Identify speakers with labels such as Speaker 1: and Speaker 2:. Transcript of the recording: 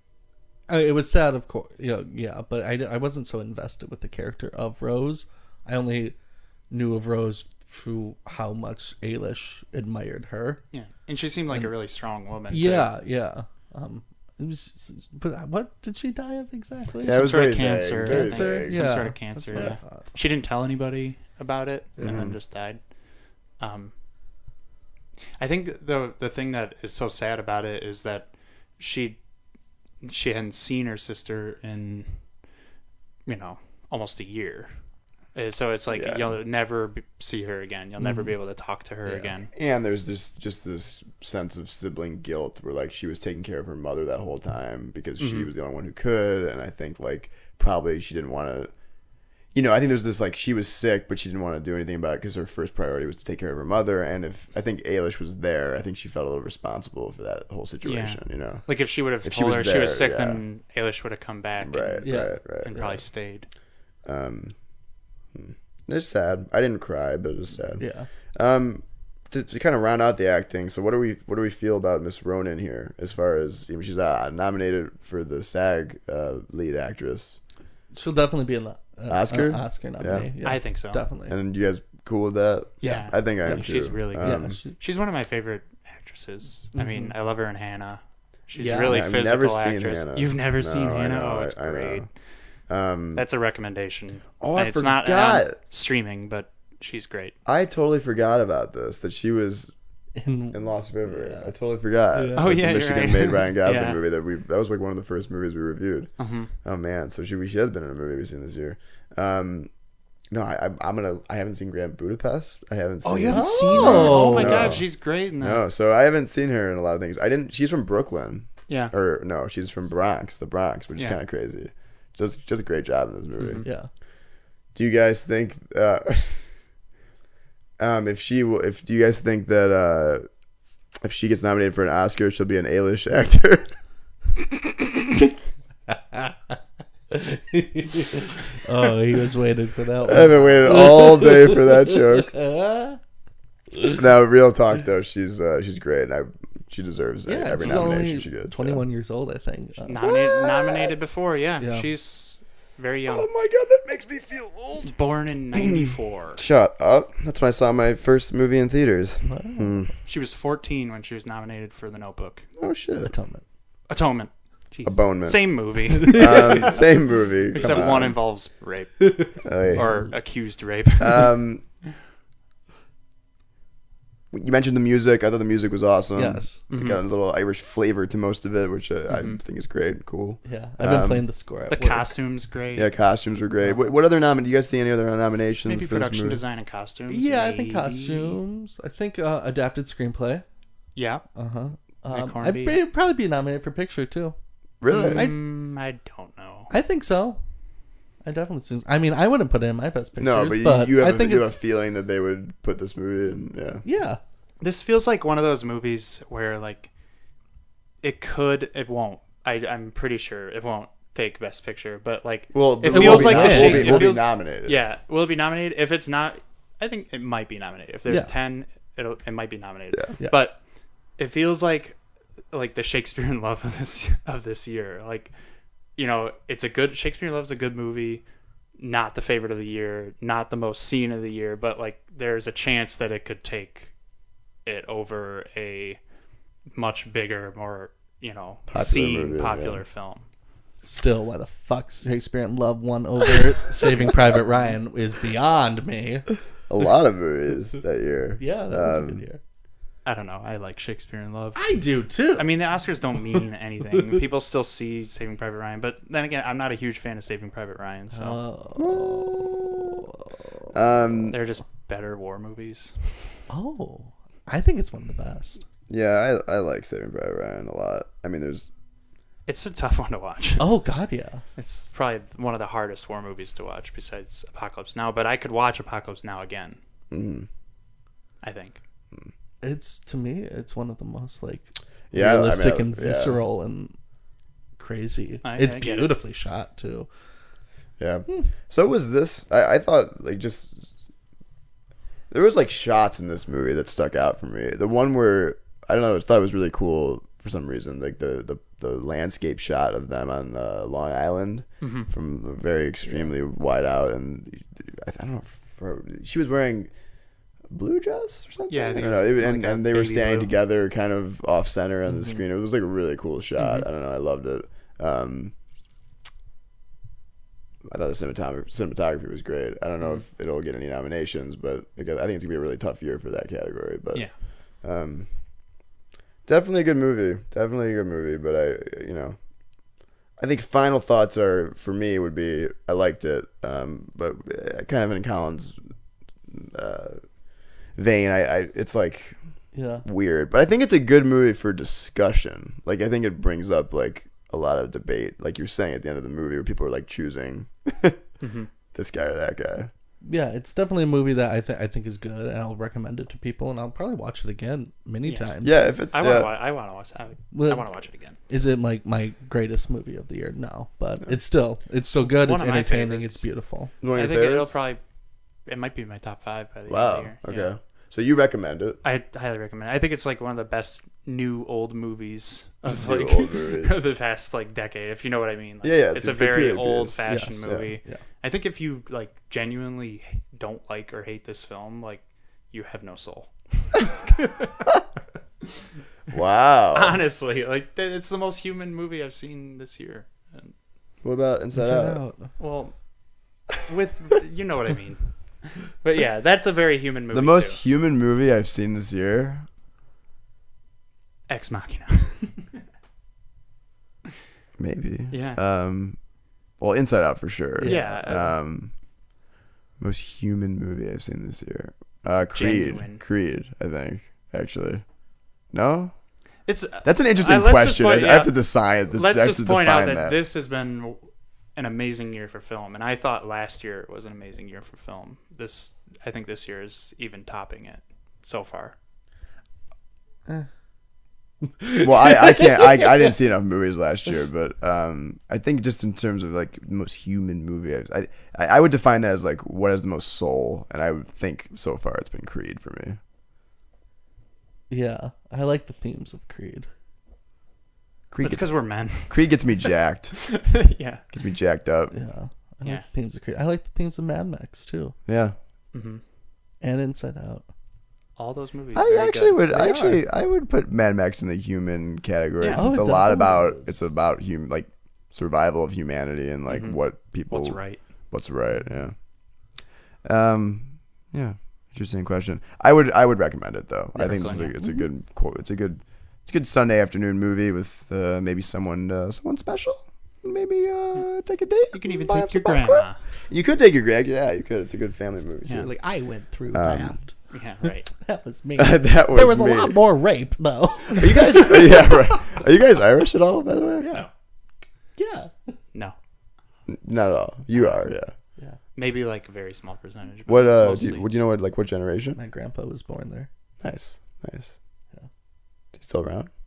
Speaker 1: I, it was sad, of course. Yeah, yeah, but I, I wasn't so invested with the character of Rose. I only knew of Rose through how much Alish admired her.
Speaker 2: yeah. And she seemed like a really strong woman. too.
Speaker 1: Yeah, yeah. Um, it was. just- but what did she die of exactly?
Speaker 3: Yeah, it was
Speaker 2: sort
Speaker 3: very
Speaker 2: of cancer.
Speaker 3: Vague, very
Speaker 2: I think.
Speaker 1: Cancer,
Speaker 3: vague.
Speaker 1: yeah.
Speaker 2: Some sort of
Speaker 1: that's
Speaker 2: cancer.
Speaker 1: what I
Speaker 2: Yeah.
Speaker 1: thought.
Speaker 2: She didn't tell anybody about it, and then just died. Um, I think the the thing that is so sad about it is that she she hadn't seen her sister in you know almost a year, Uh, so it's like
Speaker 3: Yeah. Mm-hmm.
Speaker 2: you'll never be, see her again. You'll never be able to talk to her again.
Speaker 3: And there's this just this sense of sibling guilt where like she was taking care of her mother that whole time because she was the only one who could and I think like probably she didn't want to you know, I think there's this like she was sick but she didn't want to do anything about it because her first priority was to take care of her mother and if I think Ailish was there, I think she felt a little responsible for that whole situation, you know.
Speaker 2: Like if she would have
Speaker 3: If
Speaker 2: told
Speaker 3: she was
Speaker 2: her she was
Speaker 3: there,
Speaker 2: sick,
Speaker 3: yeah.
Speaker 2: then Ailish would have come back
Speaker 3: Right,
Speaker 2: and,
Speaker 1: Yeah.
Speaker 3: right, right.
Speaker 2: and
Speaker 3: right.
Speaker 2: probably stayed.
Speaker 3: Um, hmm. it's sad. I didn't cry, but it was sad.
Speaker 1: Yeah.
Speaker 3: Um, to, to kind of round out the acting, so what do we what do we feel about Miss Ronan here? As far as you know, she's uh, nominated for the SAG uh, lead actress,
Speaker 1: She'll definitely be in the uh,
Speaker 3: Oscar?
Speaker 1: uh, Oscar nominee. Yeah.
Speaker 2: I think so.
Speaker 1: definitely.
Speaker 3: and you guys cool with that?
Speaker 2: Yeah.
Speaker 3: I think I am
Speaker 2: Yeah, she's
Speaker 3: too.
Speaker 2: really good.
Speaker 1: yeah,
Speaker 3: Um,
Speaker 1: she-
Speaker 2: She's one of my favorite actresses. I mean, I love her in Hannah. She's
Speaker 1: Yeah.
Speaker 2: really
Speaker 3: Mm-hmm. I've
Speaker 2: physical
Speaker 3: never seen
Speaker 2: actress.
Speaker 3: Hannah.
Speaker 2: You've never
Speaker 3: No,
Speaker 2: seen
Speaker 3: I
Speaker 2: Hannah?
Speaker 3: know,
Speaker 2: oh, it's
Speaker 3: I- I know.
Speaker 2: great.
Speaker 3: Um,
Speaker 2: That's a recommendation.
Speaker 3: Oh, I
Speaker 2: it's not on
Speaker 3: forgot. Oh
Speaker 2: streaming, but she's great.
Speaker 3: I totally forgot about this that she was
Speaker 1: in-
Speaker 3: in Lost River. I totally forgot.
Speaker 1: Yeah.
Speaker 2: Oh,
Speaker 3: With
Speaker 2: yeah,
Speaker 3: the
Speaker 2: you're
Speaker 3: Michigan
Speaker 2: right.
Speaker 3: made Ryan Gosling
Speaker 2: Yeah.
Speaker 3: movie that we that was like one of the first movies we reviewed. Oh man, so she she has been in a movie we've seen this year. Um, no, I, I'm- I'm gonna I haven't seen Grand Budapest. I haven't. Seen oh,
Speaker 1: seen her?
Speaker 2: Oh, my
Speaker 3: No.
Speaker 2: god, she's great in that.
Speaker 3: No, so I haven't seen her in a lot of things. I didn't. She's from Brooklyn,
Speaker 2: Yeah.
Speaker 3: or no, she's from Bronx, the Bronx, which is
Speaker 2: Yeah.
Speaker 3: kind of crazy. Just, just a great job in this movie.
Speaker 1: Yeah.
Speaker 3: Do you guys think? Uh, um, if she, w- if do you guys think that uh, if she gets nominated for an Oscar, she'll be an A-list actor?
Speaker 1: oh, he was waiting for that
Speaker 3: I've
Speaker 1: one.
Speaker 3: been waiting all day for that joke. no, real talk though. She's uh, she's great. And I she deserves
Speaker 1: Yeah,
Speaker 3: every
Speaker 1: she's
Speaker 3: nomination
Speaker 1: only
Speaker 3: she gets. yeah.
Speaker 1: 21 years old, I think. Uh,
Speaker 2: Nominated, nominated before, yeah.
Speaker 1: Yeah.
Speaker 2: She's very young.
Speaker 3: Oh my god, that makes me feel old.
Speaker 2: Born in 94.
Speaker 3: Shut up. That's when I saw my first movie in theaters.
Speaker 2: she was 14 when she was nominated for The Notebook.
Speaker 3: Oh shit.
Speaker 1: Atonement.
Speaker 2: Atonement. Jeez.
Speaker 3: Abonement.
Speaker 2: Same movie,
Speaker 3: Um, same movie. Come
Speaker 2: except
Speaker 3: on.
Speaker 2: one involves rape
Speaker 3: Hey.
Speaker 2: or accused rape.
Speaker 3: um, you mentioned the music. I thought the music was awesome.
Speaker 1: Yes.
Speaker 2: Mm-hmm.
Speaker 3: It got a little Irish flavor to most of it, which uh, I think is great. Cool.
Speaker 1: Yeah, I've been
Speaker 3: Um,
Speaker 1: playing the score. At
Speaker 2: the
Speaker 1: work.
Speaker 2: costume's great.
Speaker 3: Yeah, costumes were great. What, what other nom? Do you guys see any other nominations? for
Speaker 2: Maybe
Speaker 3: this
Speaker 2: production
Speaker 3: movie?
Speaker 2: design and costumes.
Speaker 1: Yeah, I think
Speaker 2: maybe.
Speaker 1: costumes. I think uh, adapted screenplay.
Speaker 2: Yeah,
Speaker 1: Uh huh. Um, I'd
Speaker 2: Hornby.
Speaker 1: be- probably be nominated for picture too.
Speaker 3: Really?
Speaker 2: Mm, I don't know.
Speaker 1: I think so. I definitely. Think, I mean, I wouldn't put it in my best picture.
Speaker 3: no, but you, you have,
Speaker 1: I
Speaker 3: a,
Speaker 1: think
Speaker 3: you have a
Speaker 1: it's
Speaker 3: feeling that they would put this movie in. Yeah.
Speaker 1: yeah.
Speaker 2: This feels like one of those movies where like it could, it won't. I, I'm pretty sure it won't take Best Picture, but like
Speaker 3: Well,
Speaker 2: it
Speaker 3: but
Speaker 2: feels
Speaker 3: we'll
Speaker 2: like
Speaker 3: be
Speaker 2: the
Speaker 3: nom- We'll
Speaker 2: shape.
Speaker 3: be,
Speaker 2: it
Speaker 3: we'll be
Speaker 2: feels,
Speaker 3: nominated.
Speaker 2: yeah, will it be nominated? If it's not, I think it might be nominated. If there's
Speaker 1: Yeah.
Speaker 2: ten, it'll it might be nominated.
Speaker 1: Yeah.
Speaker 2: But it feels like like the Shakespeare in Love of this of this year. Like you know, it's a good Shakespeare in Love's a good movie. Not the favorite of the year, not the most seen of the year, but like there's a chance that it could take it over a much bigger, more you know, seen
Speaker 3: movie,
Speaker 2: popular
Speaker 3: yeah.
Speaker 2: film.
Speaker 1: Still, why the fuck Shakespeare and Love won over Saving Private Ryan is beyond me.
Speaker 3: A lot of movies that year.
Speaker 1: Yeah, that was
Speaker 3: Um,
Speaker 1: a good year.
Speaker 2: I don't know. I like Shakespeare in Love.
Speaker 1: I do too.
Speaker 2: I mean, the Oscars don't mean anything. People still see Saving Private Ryan, but then again, I'm not a huge fan of Saving Private Ryan, so
Speaker 3: Um,
Speaker 2: they're just better war movies.
Speaker 1: oh, I think it's one of the best.
Speaker 3: yeah, I, I like Saving Private Ryan a lot. I mean, there's
Speaker 2: It's a tough one to watch.
Speaker 1: Oh God, yeah.
Speaker 2: It's probably one of the hardest war movies to watch besides Apocalypse Now, but I could watch Apocalypse Now again. I think.
Speaker 1: It's to me, it's one of the most like
Speaker 3: Yeah, I- I mean,
Speaker 1: realistic
Speaker 3: I-
Speaker 1: and
Speaker 3: yeah.
Speaker 1: visceral and crazy.
Speaker 2: I-
Speaker 1: it's
Speaker 2: I get it.
Speaker 1: beautifully shot too.
Speaker 3: Yeah.
Speaker 2: Hmm.
Speaker 3: So was this? I, I thought like just there was like shots in this movie that stuck out for me. The one where I don't know, I just thought it was really cool for some reason. Like the the, the landscape shot of them on uh, Long Island
Speaker 2: Mm-hmm.
Speaker 3: from very extremely wide out, and I, I don't know. If, her- she was wearing a blue dress or something.
Speaker 2: Yeah, I
Speaker 3: I
Speaker 2: think
Speaker 3: don't
Speaker 2: it
Speaker 3: know.
Speaker 2: was
Speaker 3: It- and,
Speaker 2: like a
Speaker 3: and they were
Speaker 2: baby
Speaker 3: standing
Speaker 2: blue. Mm-hmm.
Speaker 3: together, kind of off center on the screen. It was like a really cool shot. I don't know. I loved it. Um, I thought the cinematography, cinematography was great. I don't know if it'll get any nominations, but because I think it's gonna be a really tough year for that category. But
Speaker 2: Yeah.
Speaker 3: um, definitely a good movie. Definitely a good movie. But I, you know, I think final thoughts are for me would be I liked it, um, but uh, kind of in Collins' uh, vein, I, I it's like
Speaker 1: Yeah.
Speaker 3: weird, but I think it's a good movie for discussion. Like I think it brings up like a lot of debate, like you're saying at the end of the movie, where people are like choosing this guy or that guy.
Speaker 1: yeah, it's definitely a movie that I think I think is good, and I'll recommend it to people, and I'll probably watch it again many times.
Speaker 3: Yeah, if it's
Speaker 2: I
Speaker 3: yeah,
Speaker 2: want to. I want to watch. I, I
Speaker 1: Well-
Speaker 2: want to watch it again.
Speaker 1: Is it like my greatest movie of the year? No, but it's still it's still good.
Speaker 2: One
Speaker 1: it's
Speaker 2: of my
Speaker 1: entertaining.
Speaker 2: favorites.
Speaker 1: It's beautiful.
Speaker 3: one
Speaker 2: I
Speaker 3: of
Speaker 2: think
Speaker 3: your
Speaker 2: it'll
Speaker 3: favorites?
Speaker 2: probably. It might be my top five by the end of
Speaker 3: Wow.
Speaker 2: the year.
Speaker 3: Okay.
Speaker 2: Yeah.
Speaker 3: So you recommend it?
Speaker 2: I highly recommend. it. I think it's like one of the best new old movies of
Speaker 3: New
Speaker 2: like
Speaker 3: old movies.
Speaker 2: of the past like decade, if you know what I mean. Like,
Speaker 3: Yeah, yeah,
Speaker 2: It's,
Speaker 3: it's
Speaker 2: a
Speaker 3: a
Speaker 2: very
Speaker 3: computer-based.
Speaker 2: old fashioned
Speaker 3: Yes, yeah,
Speaker 2: movie.
Speaker 1: yeah.
Speaker 2: I think if you like genuinely don't like or hate this film, like you have no soul.
Speaker 3: Wow.
Speaker 2: Honestly, like th- it's the most human movie I've seen this year.
Speaker 3: what about Inside, Out?
Speaker 2: Well, with you know what I mean. But yeah, that's a very human movie.
Speaker 3: The most
Speaker 2: too.
Speaker 3: human movie I've seen this year.
Speaker 2: Ex Machina.
Speaker 3: Maybe.
Speaker 2: Yeah.
Speaker 3: Um, well, Inside Out for sure.
Speaker 2: Yeah.
Speaker 3: Um, most human movie I've seen this year. Uh, Creed.
Speaker 2: Genuine.
Speaker 3: Creed. I think actually. No.
Speaker 2: It's
Speaker 3: That's an interesting
Speaker 2: Uh, let's just
Speaker 3: question.
Speaker 2: point-
Speaker 3: I, I have
Speaker 2: yeah.
Speaker 3: to decide. I
Speaker 2: let's
Speaker 3: have
Speaker 2: just
Speaker 3: to
Speaker 2: point out
Speaker 3: define
Speaker 2: that, this has been an amazing year for film, Um, and I thought last year was an amazing year for film. This, I think, this year is even topping it so far.
Speaker 3: Well, I, I can't. I, I didn't see enough movies last year, but um, I think just in terms of like most human movie, I, I I would define that as like what has the most soul, and I would think so far it's been Creed for me.
Speaker 1: Yeah, I like the themes of Creed.
Speaker 3: Creed,
Speaker 2: It's
Speaker 3: gets,
Speaker 2: because we're men.
Speaker 3: Creed gets me jacked.
Speaker 2: yeah,
Speaker 3: Gets me jacked up.
Speaker 1: Yeah, I
Speaker 2: Yeah.
Speaker 1: like the themes of Creed. I like the themes of Mad Max too,
Speaker 3: Yeah.
Speaker 1: and Inside Out.
Speaker 2: all those movies.
Speaker 3: I
Speaker 2: very
Speaker 3: actually
Speaker 2: good.
Speaker 3: would. I actually I would put Mad Max in the human category.
Speaker 2: Yeah.
Speaker 3: 'cause
Speaker 1: Oh,
Speaker 3: it's a
Speaker 1: it
Speaker 3: lot
Speaker 1: definitely
Speaker 3: about
Speaker 1: is.
Speaker 3: it's about human like survival of humanity and like
Speaker 2: Mm-hmm.
Speaker 3: what people
Speaker 2: What's right?
Speaker 3: What's right? Yeah. Um. Yeah. Interesting question. I would. I would recommend it though. I think it's a,
Speaker 2: Mm-hmm.
Speaker 3: it's a good. quote. It's a good. It's a good Sunday afternoon movie with uh, maybe someone. Uh, someone special. Maybe uh, take a date.
Speaker 2: You can even
Speaker 3: buy
Speaker 2: take
Speaker 3: up some
Speaker 2: your
Speaker 3: popcorn.
Speaker 2: grandma.
Speaker 3: You could take your grandma. Yeah, you could. It's a good family movie
Speaker 2: Yeah.
Speaker 3: too.
Speaker 1: Like I went through that.
Speaker 2: Yeah, right.
Speaker 1: That was Um, me.
Speaker 3: that was
Speaker 1: there was
Speaker 3: me.
Speaker 1: a lot more rape though.
Speaker 3: Are you guys? yeah, right. Are you guys Irish at all? By the way, yeah.
Speaker 1: yeah.
Speaker 2: No,
Speaker 3: Not at all. You are. Yeah.
Speaker 2: maybe like a very small percentage. but
Speaker 3: What? Uh. Do
Speaker 2: mostly.
Speaker 3: you, what do you know? What? Like what generation?
Speaker 1: My grandpa was born there.
Speaker 3: Nice. Nice. Yeah. Still around?